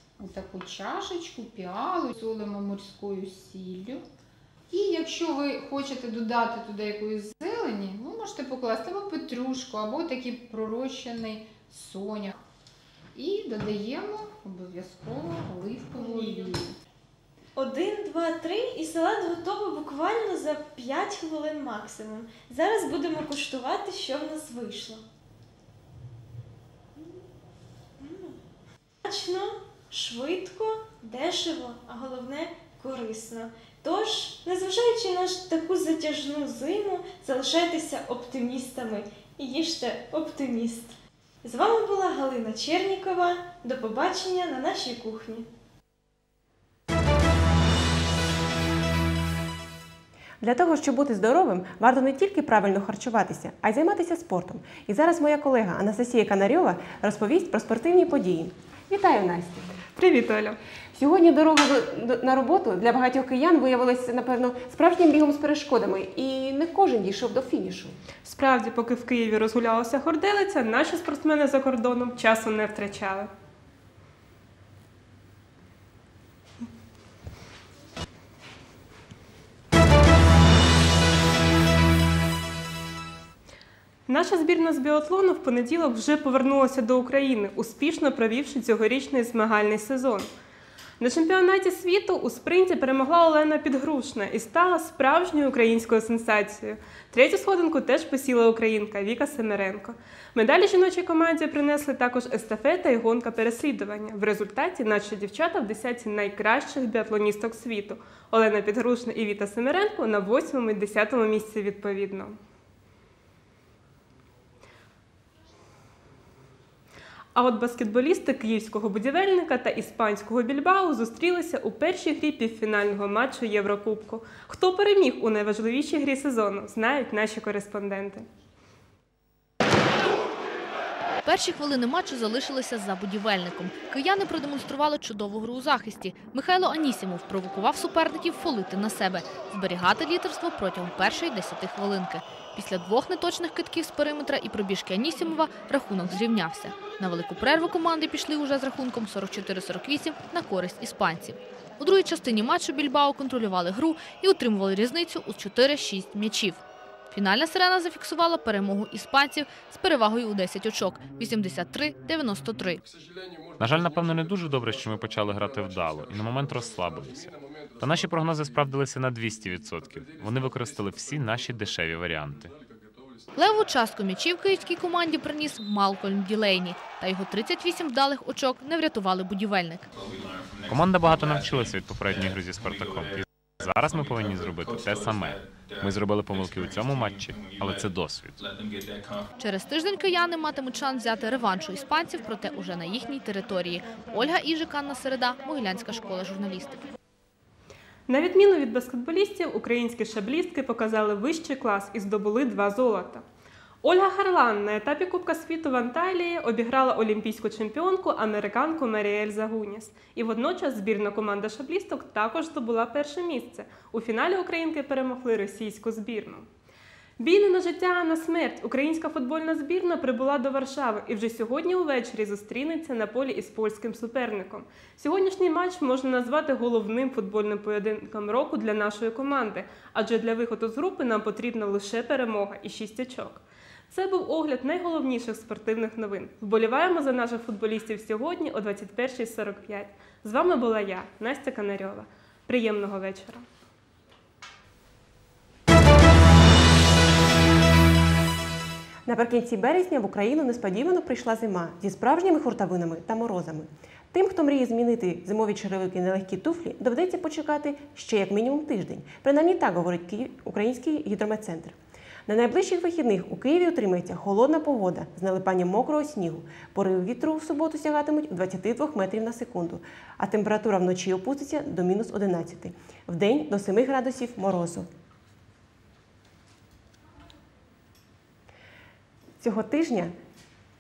у таку чашечку, піалу, солимо морською сіллю. І якщо ви хочете додати туди якоїсь зелені, ви можете покласти або петрушку, або такий пророщений сонях. І додаємо обов'язково оливкову олію. Один, два, три, і салат готовий буквально за 5 хвилин максимум. Зараз будемо куштувати, що в нас вийшло. Смачно, швидко, дешево, а головне корисно. Тож, незважаючи на таку затяжну зиму, залишайтеся оптимістами і їжте оптиміст. З вами була Галина Чернікова. До побачення на нашій кухні. Для того, щоб бути здоровим, варто не тільки правильно харчуватися, а й займатися спортом. І зараз моя колега Анастасія Канарьова розповість про спортивні події. Вітаю, Настя! Привіт, Оля! Сьогодні дорога до- до- на роботу для багатьох киян виявилася, напевно, справжнім бігом з перешкодами, і не кожен дійшов до фінішу. Справді, поки в Києві розгулялася хорделиця, наші спортсмени за кордоном часу не втрачали. Наша збірна з біатлону в понеділок вже повернулася до України, успішно провівши цьогорічний змагальний сезон. На чемпіонаті світу у спринті перемогла Олена Підгрушна і стала справжньою українською сенсацією. Третю сходинку теж посіла українка Віка Семеренко. Медалі жіночій команді принесли також естафета і гонка переслідування. В результаті наші дівчата в десятці найкращих біатлоністок світу. Олена Підгрушна і Віта Семеренко на восьмому і десятому місці відповідно. А от баскетболісти київського будівельника та іспанського більбау зустрілися у першій грі півфінального матчу Єврокубку. Хто переміг у найважливішій грі сезону, знають наші кореспонденти. Перші хвилини матчу залишилися за будівельником. Кияни продемонстрували чудову гру у захисті. Михайло Анісімов провокував суперників фолити на себе, зберігати лідерство протягом першої десяти хвилинки. Після двох неточних китків з периметра і пробіжки Анісімова рахунок зрівнявся. На велику перерву команди пішли уже з рахунком 44-48 на користь іспанців. У другій частині матчу Більбао контролювали гру і утримували різницю у 4-6 м'ячів. Фінальна сирена зафіксувала перемогу іспанців з перевагою у 10 очок – 83-93. На жаль, напевно, не дуже добре, що ми почали грати вдало і на момент розслабилися. Та наші прогнози справдилися на 200%. Вони використали всі наші дешеві варіанти. Леву частку м'ячів київській команді приніс Малкольм Ділейні, та його 38 вдалих очок не врятували будівельник. Команда багато навчилася від попередньої гри зі Спартаком. Зараз ми повинні зробити те саме. Ми зробили помилки у цьому матчі, але це досвід. Через тиждень кияни матимуть шанс взяти реванш у іспанців, проте уже на їхній території. Ольга Іжик, Анна Середа, Могилянська школа журналістики. На відміну від баскетболістів, українські шаблістки показали вищий клас і здобули два золота. Ольга Харлан на етапі Кубка світу в Анталії обіграла олімпійську чемпіонку американку Маріель Загуніс. І водночас збірна команда шаблісток також здобула перше місце. У фіналі українки перемогли російську збірну. Бій не на життя, а на смерть. Українська футбольна збірна прибула до Варшави і вже сьогодні увечері зустрінеться на полі із польським суперником. Сьогоднішній матч можна назвати головним футбольним поєдинком року для нашої команди, адже для виходу з групи нам потрібна лише перемога і шість очок. Це був огляд найголовніших спортивних новин. Вболіваємо за наших футболістів сьогодні о 21.45. З вами була я, Настя Канарьова. Приємного вечора. Наприкінці березня в Україну несподівано прийшла зима зі справжніми хуртовинами та морозами. Тим, хто мріє змінити зимові черевики на легкі туфлі, доведеться почекати ще як мінімум тиждень. Принаймні так говорить Київ, Український гідрометцентр. На найближчих вихідних у Києві утримається холодна погода з налипанням мокрого снігу. Пориви вітру в суботу сягатимуть 22 метрів на секунду, а температура вночі опуститься до мінус 11. В день до 7 градусів морозу. Цього тижня